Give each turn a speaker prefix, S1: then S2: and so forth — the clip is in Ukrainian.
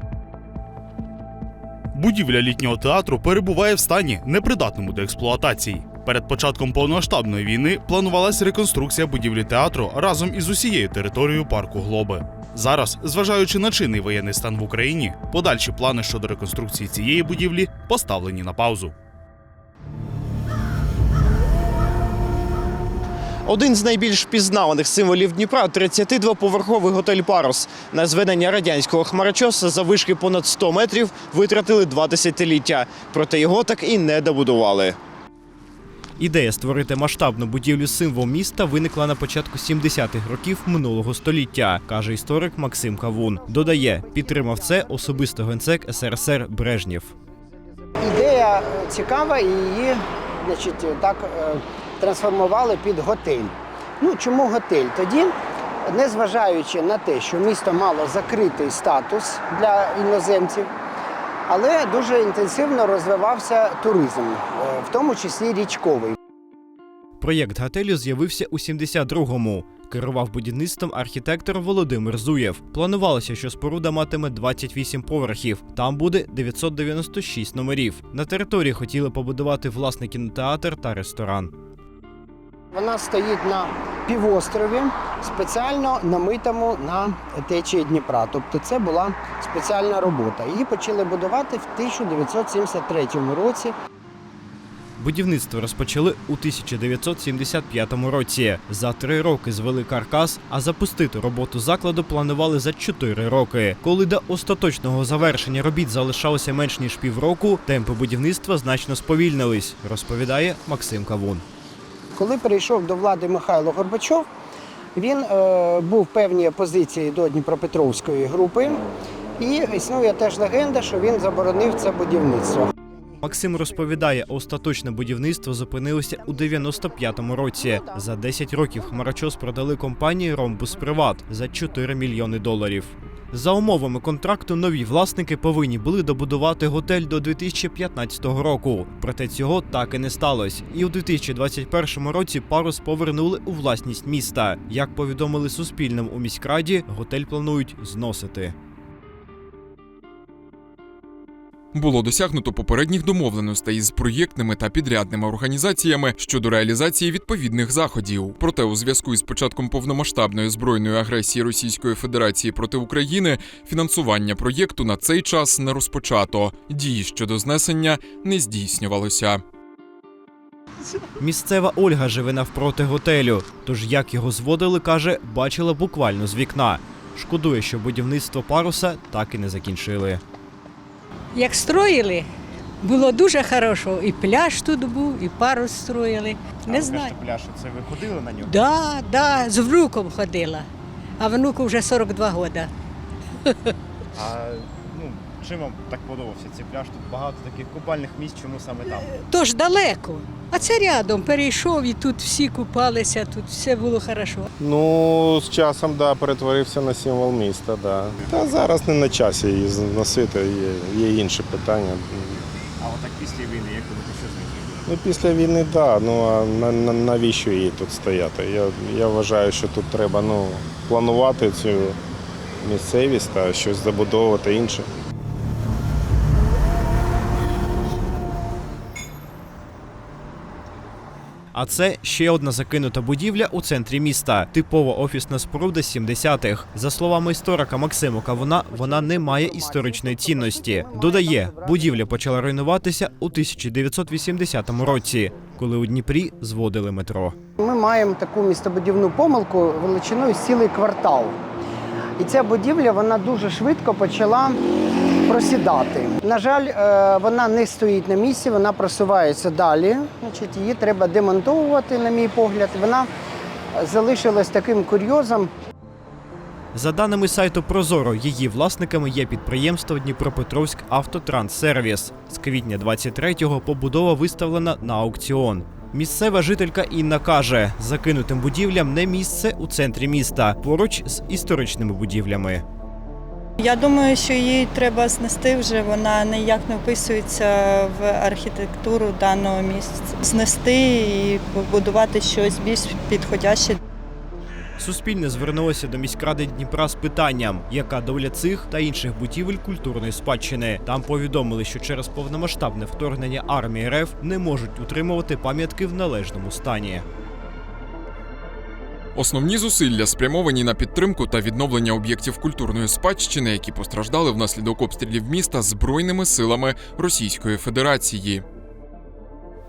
S1: Будівля літнього театру перебуває в стані непридатному до експлуатації. Перед початком повномасштабної війни планувалася реконструкція будівлі театру разом із усією територією парку Глоби. Зараз, зважаючи на чинний воєнний стан в Україні, подальші плани щодо реконструкції цієї будівлі поставлені на паузу.
S2: Один з найбільш пізнаваних символів Дніпра 32-поверховий готель Парус. На зведення радянського хмарочоса за вишки понад 100 метрів витратили два десятиліття, проте його так і не добудували. Ідея створити масштабну будівлю символ міста виникла на початку 70-х років минулого століття, каже історик Максим Кавун. Додає, підтримав це особисто генсек СРСР Брежнєв.
S3: Ідея цікава і її значить, так е, трансформували під готель. Ну чому готель? Тоді, незважаючи на те, що місто мало закритий статус для іноземців, але дуже інтенсивно розвивався туризм, е, в тому числі річковий.
S2: Проєкт готелю з'явився у 72-му. Керував будівництвом архітектор Володимир Зуєв. Планувалося, що споруда матиме 28 поверхів. Там буде 996 номерів. На території хотіли побудувати власний кінотеатр та ресторан.
S3: Вона стоїть на півострові, спеціально намитому на течії Дніпра. Тобто це була спеціальна робота. Її почали будувати в 1973 році.
S2: Будівництво розпочали у 1975 році. За три роки звели каркас, а запустити роботу закладу планували за чотири роки. Коли до остаточного завершення робіт залишалося менш ніж півроку, темпи будівництва значно сповільнились, розповідає Максим Кавун.
S3: Коли прийшов до влади Михайло Горбачов, він е, був в певній опозиції до Дніпропетровської групи. І існує теж легенда, що він заборонив це будівництво.
S2: Максим розповідає, остаточне будівництво зупинилося у 95-му році. За 10 років хмарочос продали компанії Ромбус Приват за 4 мільйони доларів. За умовами контракту нові власники повинні були добудувати готель до 2015 року. Проте цього так і не сталося. І у 2021 році парус повернули у власність міста. Як повідомили Суспільним у міськраді, готель планують зносити.
S4: Було досягнуто попередніх домовленостей з проєктними та підрядними організаціями щодо реалізації відповідних заходів. Проте, у зв'язку із початком повномасштабної збройної агресії Російської Федерації проти України фінансування проєкту на цей час не розпочато. Дії щодо знесення не здійснювалося.
S2: Місцева Ольга живе навпроти готелю. Тож як його зводили, каже, бачила буквально з вікна. Шкодує, що будівництво паруса так і не закінчили.
S5: Як строїли, було дуже хорошо. І пляж тут був, і парус строїли. Не знаю.
S2: пляж, це ви ходили на нього?
S5: Да, да, з внуком ходила. А внуку вже 42 роки.
S2: А чим вам так подобався цей пляж? Тут багато таких купальних місць, чому саме там?
S5: Тож далеко. А це рядом перейшов і тут всі купалися, тут все було хорошо.
S6: Ну, з часом да, перетворився на символ міста. Да. Та зараз не на часі її зносити, є, є інші питання.
S2: А отак після війни, як думаєте, що з ним?
S6: Ну, після війни, так. Да, ну а на, на, навіщо її тут стояти? Я, я вважаю, що тут треба ну, планувати цю місцевість та щось забудовувати інше.
S2: А це ще одна закинута будівля у центрі міста. Типова офісна споруда 70-х. За словами історика Максима Кавуна, вона не має історичної цінності. Додає, будівля почала руйнуватися у 1980 році, коли у Дніпрі зводили метро.
S3: Ми маємо таку містобудівну помилку величиною цілий квартал. І ця будівля вона дуже швидко почала просідати. На жаль, е, вона не стоїть на місці, вона просувається далі. Значить, її треба демонтовувати, на мій погляд. Вона залишилась таким курйозом.
S2: За даними сайту Прозоро, її власниками є підприємство Дніпропетровськ Автотранссервіс. З квітня 23-го побудова виставлена на аукціон. Місцева жителька Інна каже, закинутим будівлям не місце у центрі міста, поруч з історичними будівлями.
S7: Я думаю, що її треба знести вже. Вона ніяк не вписується в архітектуру даного місця. Знести і побудувати щось більш підходяще
S2: Суспільне звернулося до міськради Дніпра з питанням, яка доля цих та інших будівель культурної спадщини. Там повідомили, що через повномасштабне вторгнення армії РФ не можуть утримувати пам'ятки в належному стані.
S4: Основні зусилля спрямовані на підтримку та відновлення об'єктів культурної спадщини, які постраждали внаслідок обстрілів міста збройними силами Російської Федерації.